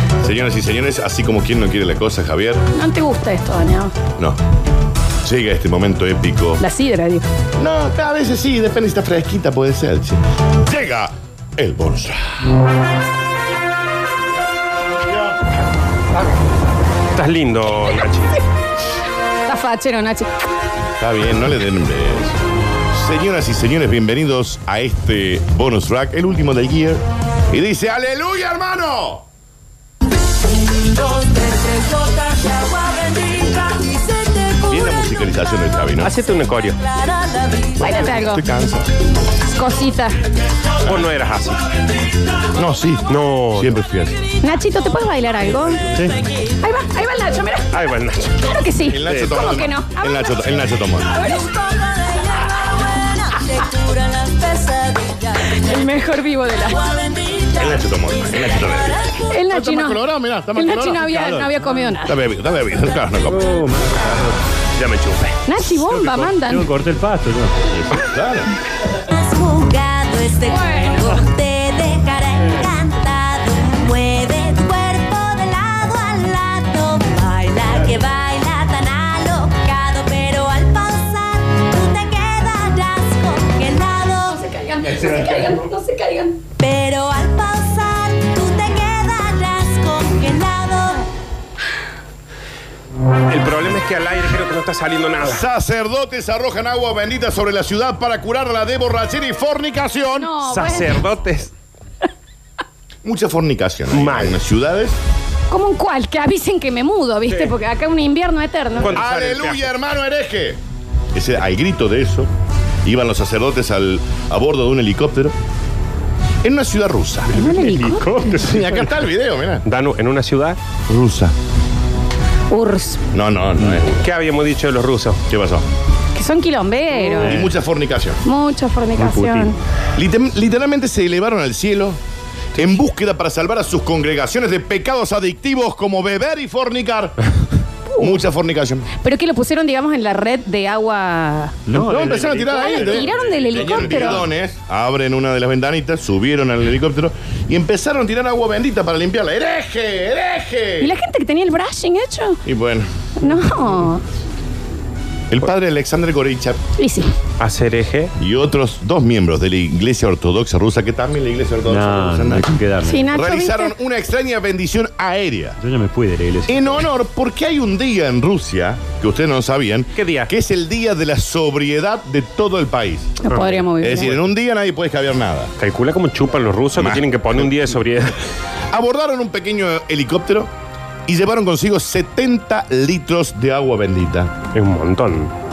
Señoras y señores, así como quien no quiere la cosa, Javier, No te gusta esto, Daniel. no. Llega este momento épico. La sidra, digo. No, a veces sí, depende si está fresquita, puede ser. sí. Llega el bonus track. Estás lindo, Nachi. Está fachero, Nachi. Está bien, no le den beso. Señoras y señores, bienvenidos a este bonus track, el último del year. Y dice, ¡Aleluya, hermano! Bien la musicalización del Javi, ¿no? Hacete un ecorio. Báilate algo. Estoy cansado. Cosita. Vos no eras así. No, sí. No. Siempre fui así. Nachito, ¿te puedes bailar algo? Sí. Ahí va, ahí va el Nacho, mira. Ay, bueno, Nachi. Claro que sí. El Nacho ¿Cómo tomando. que no? Ah, A El ver, Nacho, el Nacho tomando. a ver, el mejor vivo de la. El Nacho tomando. El Nacho tomando. El No, Nachi está más no. colorado, mirá, está más el Nachi no colorado. había, Claro. no había comido nada. Está bebido, está bebido. Claro, no como. Ya me chupé. Nachi, bomba, Yo mandan. corté el pasto, yo. Claro. Has jugado este juego, te dejará encantado. Mueve tu cuerpo de lado a lado, baila que baila tan alocado, pero al pausar tú te quedarás congelado. caigan, no se caigan, no se caigan. Pero al pausar tú te quedarás congelado. El problema es que al aire creo que no está saliendo nada. Sacerdotes arrojan agua bendita sobre la ciudad para curarla de borrachera y fornicación. No, bueno. Sacerdotes. Mucha fornicación. hay Mal. En las ciudades. Como un cual, que avisen que me mudo, ¿viste? Sí. Porque acá un invierno eterno. ¿Cuándo sale el ¡Aleluya, viaje? hermano hereje! Ese, al grito de eso, iban los sacerdotes al, a bordo de un helicóptero en una ciudad rusa. ¿En un helicóptero? Sí, acá está el video, mirá. Danu, en una ciudad, Rusa. Urs, No, no, no es. ¿qué habíamos dicho de los rusos? ¿Qué pasó? que son quilomberos. Y mucha fornicación. Mucha fornicación. Liter- literalmente se elevaron al cielo en búsqueda para salvar a sus congregaciones de pecados adictivos como beber y fornicar. Mucha fornicación. Pero que lo pusieron, digamos, en la red de agua. No, empezaron a tirar Ah, aire. ¿eh? lo tiraron del Tenían helicóptero. bidones, abren una de las ventanitas, subieron al helicóptero y empezaron a tirar agua bendita para limpiarla. ¡Hereje! ¿Y la ¡Hereje! gente que tenía el brushing hecho? Y bueno, No. el padre Alexander Gorichap Y sí. Hacer eje. y otros dos miembros de la iglesia ortodoxa rusa, que también la iglesia ortodoxa No, rusa, no, no hay que quedarme. Sí, Nacho, realizaron ¿viste? una extraña bendición aérea. Yo ya me fui de la iglesia. En honor, porque hay un día en Rusia, que ustedes no sabían, ¿Qué día? que es el día de la sobriedad de todo el país. No podríamos Es vivir. decir, en un día nadie puede caviar nada. Calcula cómo chupan los rusos Más. que tienen que poner un día de sobriedad. Abordaron un pequeño helicóptero y llevaron consigo 70 litros de agua bendita. Es un montón.